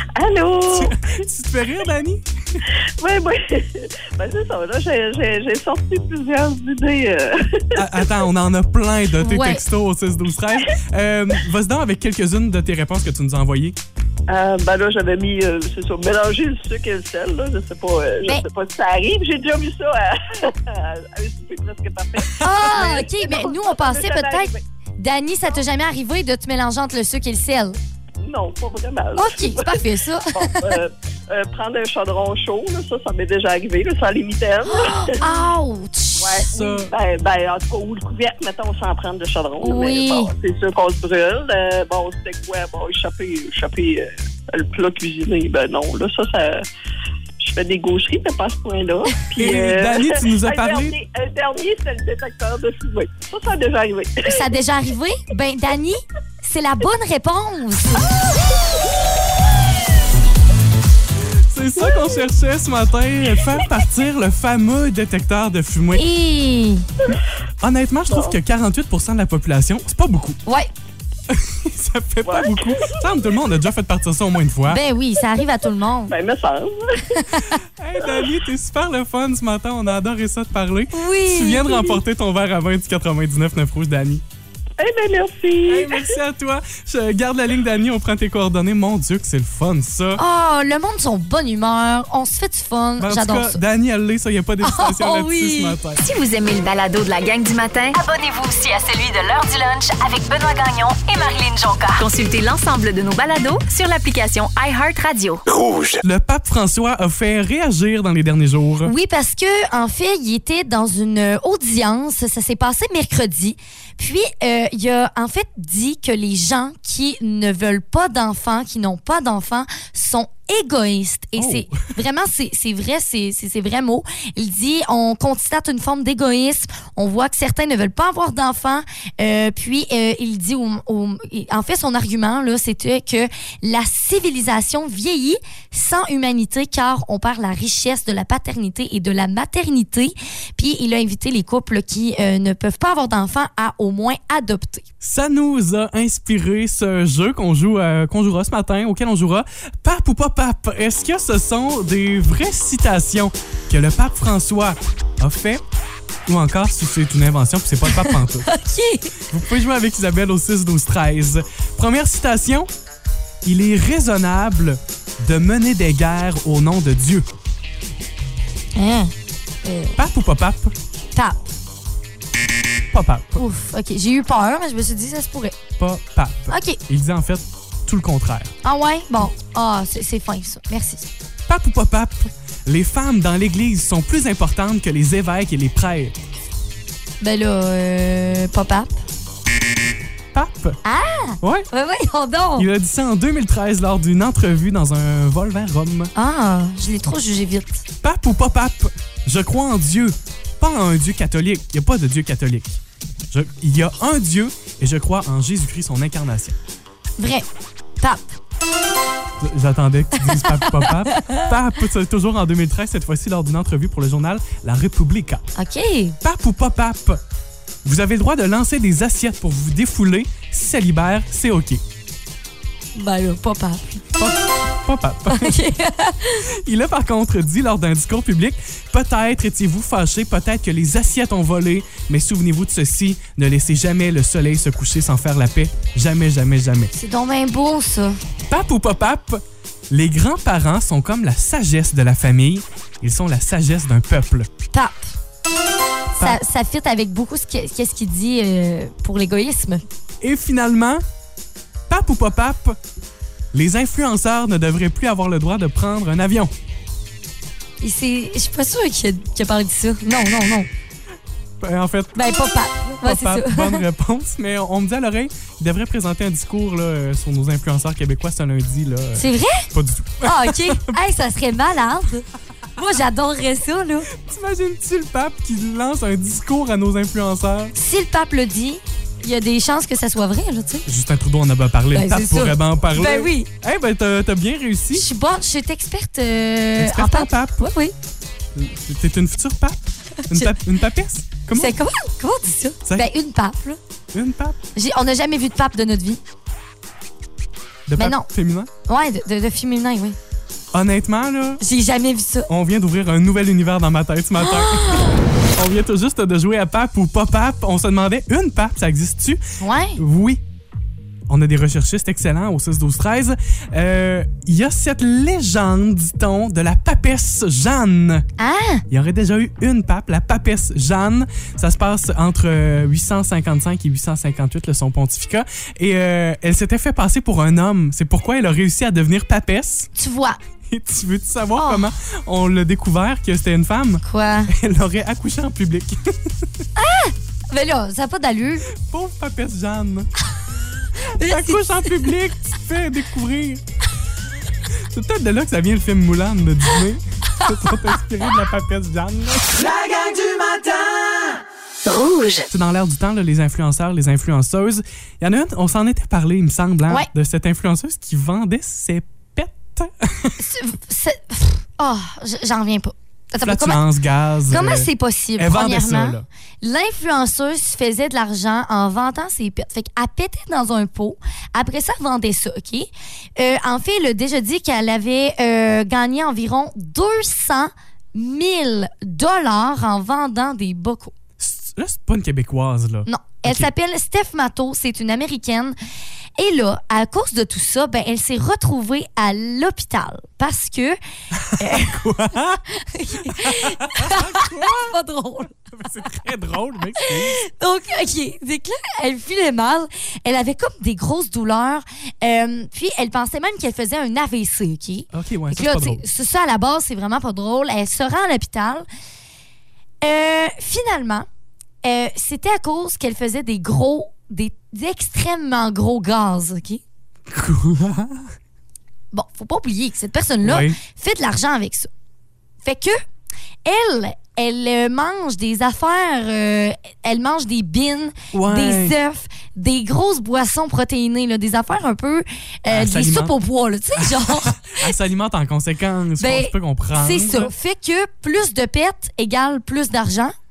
Allô? Tu te fais rire, Dani? Oui, oui. Ben, c'est ça, là, j'ai- j'ai j'ai sorti plusieurs idées. euh. A- Attends, on en a plein de tes Ouais. textos au 6 12 13. Euh, Vas-y donc avec quelques-unes de tes réponses que tu nous as envoyées. Euh, ben là, j'avais mis, euh, c'est ça, mélanger le sucre et le sel, là. Je sais pas, euh, je Ben- sais pas si ça arrive. J'ai déjà vu ça à, à un souper presque parfait. Ah, OK, mais nous, on pensait Ça m'est peut-être... arrivé. Dani, ça t'a jamais arrivé de te mélanger entre le sucre et le sel? Non, pas vraiment. là. OK, c'est parfait, ça. Bon, euh, euh, prendre un chaudron chaud, là, ça, ça m'est déjà arrivé, là, sans les mitaines. Ouch! Ouais, Ça. oui, ben, ben, en tout cas, ou le couvercle, mettons, sans prendre de chaudron. là, Oui. Mais bon, c'est sûr qu'on se brûle. Euh, bon, c'était quoi? Bon, échapper, échapper euh, le plat cuisiné. Ben non, là, ça, ça... Je fais des gaucheries, mais pas à ce point-là. Puis, euh, Et, Dani, tu nous as un parlé- Dernier, un dernier, c'est le détecteur de fumée. Ça, ça a déjà arrivé. Ça a déjà arrivé? Ben, Dani, c'est la bonne réponse. C'est ça qu'on cherchait ce matin, faire partir le fameux détecteur de fumée. Et... Honnêtement, je trouve que 48 de la population, c'est pas beaucoup. Ouais, Ça fait pas beaucoup. Ça, tout le monde a déjà fait partir ça au moins une fois. ben oui, ça arrive à tout le monde. Ben, me semble. Hey, Dani, t'es super le fun ce matin. On a adoré ça de parler. Oui. Tu viens de remporter ton verre à 20 du 99 9 rouge, Dani. Eh ben, merci. Hey, merci à toi. Je garde la ligne, Dani. On prend tes coordonnées. Mon Dieu, que c'est le fun, ça. Oh, le monde sont de bonne humeur, on se fait du fun, Ben, en tout Oh, j'adore cas, ça. Dani, elle l'est, ça. Il n'y a pas d'hésitation Oh, là-dessus oui. ce matin. Si vous aimez le balado de la gang du matin, abonnez-vous aussi à celui de l'heure du lunch avec Benoît Gagnon et Marilyn Jonca. Consultez l'ensemble de nos balados sur l'application iHeartRadio. Le pape François a fait réagir dans les derniers jours. Oui, parce que en fait, il était dans une euh, audience. Ça s'est passé mercredi. Puis euh, il a en fait dit que les gens qui ne veulent pas d'enfants, qui n'ont pas d'enfants, sont égoïstes. Et Oh. c'est vraiment, c'est c'est vrai, c'est c'est ses vrais mots. Il dit, on constate une forme d'égoïsme. On voit que certains ne veulent pas avoir d'enfants. Euh, puis euh, il dit, au- au- en fait, son argument là, c'était que la civilisation vieillit sans humanité car on perd la richesse de la paternité et de la maternité. Puis il a invité les couples qui euh, ne peuvent pas avoir d'enfants à au moins adopter. Ça nous a inspiré ce jeu qu'on joue, euh, qu'on jouera ce matin, auquel on jouera Pape ou pas pape. Est-ce que ce sont des vraies citations que le pape François a fait ou encore si c'est une invention puis c'est pas le pape pantoute? OK. Vous pouvez jouer avec Isabelle au 6 12 13. Première citation Il est raisonnable de mener des guerres au nom de Dieu. Hein? Pape ou pas pape Pape. Pas pape. Ouf. OK. J'ai eu peur, mais je me suis dit, ça se pourrait. Pas pape. OK. Il dit en fait tout le contraire. Ah ouais? Bon. Ah, c'est c'est fin, ça. Merci. Pape ou pas pape, les femmes dans l'Église sont plus importantes que les évêques et les prêtres. Ben là, euh, pas pape. Pape? Ah! Ouais. Ben voyons donc. Il a dit ça en 2013 lors d'une entrevue dans un vol vers Rome. Ah, je l'ai trop jugé vite. Pape ou pas pape, je crois en Dieu, pas en un Dieu catholique. Il n'y a pas de Dieu catholique. Je- il y a un Dieu et je crois en Jésus-Christ, son incarnation. Vrai. Pape. J'attendais que tu dises pape ou pas pape. Pape, c'est toujours en 2013, cette fois-ci lors d'une entrevue pour le journal La Repubblica. OK. Pape ou pas pape, vous avez le droit de lancer des assiettes pour vous défouler. Si ça libère, c'est OK. Ben là, pas pape. Pas pape. Il a par contre dit lors d'un discours public Peut-être étiez-vous fâché, peut-être que les assiettes ont volé, mais souvenez-vous de ceci ne laissez jamais le soleil se coucher sans faire la paix. Jamais, jamais, jamais. C'est donc bien beau, ça. Pape ou pas pape, les grands-parents sont comme la sagesse de la famille ils sont la sagesse d'un peuple. Pape. ça, ça fit avec beaucoup ce que- qu'est-ce qu'il dit euh, pour l'égoïsme. Et finalement, pape ou pas pape, les influenceurs ne devraient plus avoir le droit de prendre un avion. Et c'est- Je suis pas sûre qu'il a, qu'il a parlé de ça. Non, non, non. Euh, En fait, Ben, pas pape. Ouais, pas c'est pape, ça. bonne réponse, mais on on me dit à l'oreille qu'il devrait présenter un discours là, euh, sur nos influenceurs québécois ce lundi. Là, euh, C'est vrai? pas du tout. Ah, OK. Hey, ça serait malade. Moi, j'adorerais ça, là. T'imagines-tu le pape qui lance un discours à nos influenceurs? Si le pape le dit, il y a des chances que ça soit vrai, là, tu sais. Justin Trudeau en a pas parlé. Ben, le pape c'est ça. pourrait bien en parler. Ben oui. Eh ben, t'as t'as bien Je réussi. suis bonne, je suis experte euh, Experte en pape. Oui, oui. T'es une future pape? Une, Je- pape- une papesse? Comment? C'est comment, comment on dit ça? Ça- Ben, une pape, là. Une pape? J'ai- On n'a jamais vu de pape de notre vie. De Ben pape non. féminin? Ouais, de, de, de féminin, oui. Honnêtement, là, J'ai jamais vu ça. on vient d'ouvrir un nouvel univers dans ma tête ce matin. Ah! on vient tout juste de jouer à pape ou pas pape. On se demandait, une pape, ça existe-tu? Ouais. Oui. On a des recherchistes excellents au 6-12-13. Euh, Il y a cette légende, dit-on, de la papesse Jeanne. Hein? Il y aurait déjà eu une pape, la papesse Jeanne. Ça se passe entre euh, 855 et 858, le son pontificat. Et euh, elle s'était fait passer pour un homme. C'est pourquoi elle a réussi à devenir papesse. Tu vois. Et tu veux-tu savoir Oh. comment on l'a découvert que c'était une femme? Quoi? Elle aurait accouché en public. Mais Ben là, ça n'a pas d'allure. Pauvre papesse Jeanne. Là, c'est- T'accouches en public, tu te fais découvrir. C'est peut-être de là que ça vient le film Moulin de Disney. Ils se sont inspirés de la papesse Jeanne. là. La gang du matin! C'est dans l'air du temps, là, les influenceurs, les influenceuses. Il y en a une, on s'en était parlé, il me semble, hein, Ouais. de cette influenceuse qui vendait ses pets. c'est- pff, Oh, j- j'en reviens pas. Attends, comment Flatulence, gaz. comment euh, c'est possible, Elle vendait ça, premièrement? là. L'influenceuse faisait de l'argent en vendant ses pets. Fait qu'elle pétait dans un pot. Après ça, elle vendait ça, OK? Euh, en fait, elle a déjà dit qu'elle avait euh, gagné environ 200 000 dollars en vendant des bocaux. C'est- Là, c'est pas une Québécoise, là. Non. Elle Ok. s'appelle Steph Matto, c'est une Américaine. Et là, à cause de tout ça, ben, elle s'est retrouvée à l'hôpital parce que... euh, C'est pas drôle. C'est très drôle, mec. Donc, OK. C'est que là, elle filait mal. Elle avait comme des grosses douleurs. Euh, puis, elle pensait même qu'elle faisait un AVC, OK? OK, ouais, ça, Fait que c'est là, pas tu sais, drôle. c'est ça, à la base, c'est vraiment pas drôle. Elle se rend à l'hôpital. Euh, finalement, euh, c'était à cause qu'elle faisait des gros, des extrêmement gros gaz, OK? Quoi? Bon, faut pas oublier que cette personne-là Oui. fait de l'argent avec ça. Fait que, elle, elle euh, mange des affaires, euh, elle mange des bines, Ouais. des œufs, des grosses boissons protéinées, là, des affaires un peu, euh, Elle des s'alimente. soupes au poids, là, tu Ah, sais, genre. Elle s'alimente en conséquence. Ben, je peux comprendre. C'est ça. Fait que plus de pets égale plus d'argent,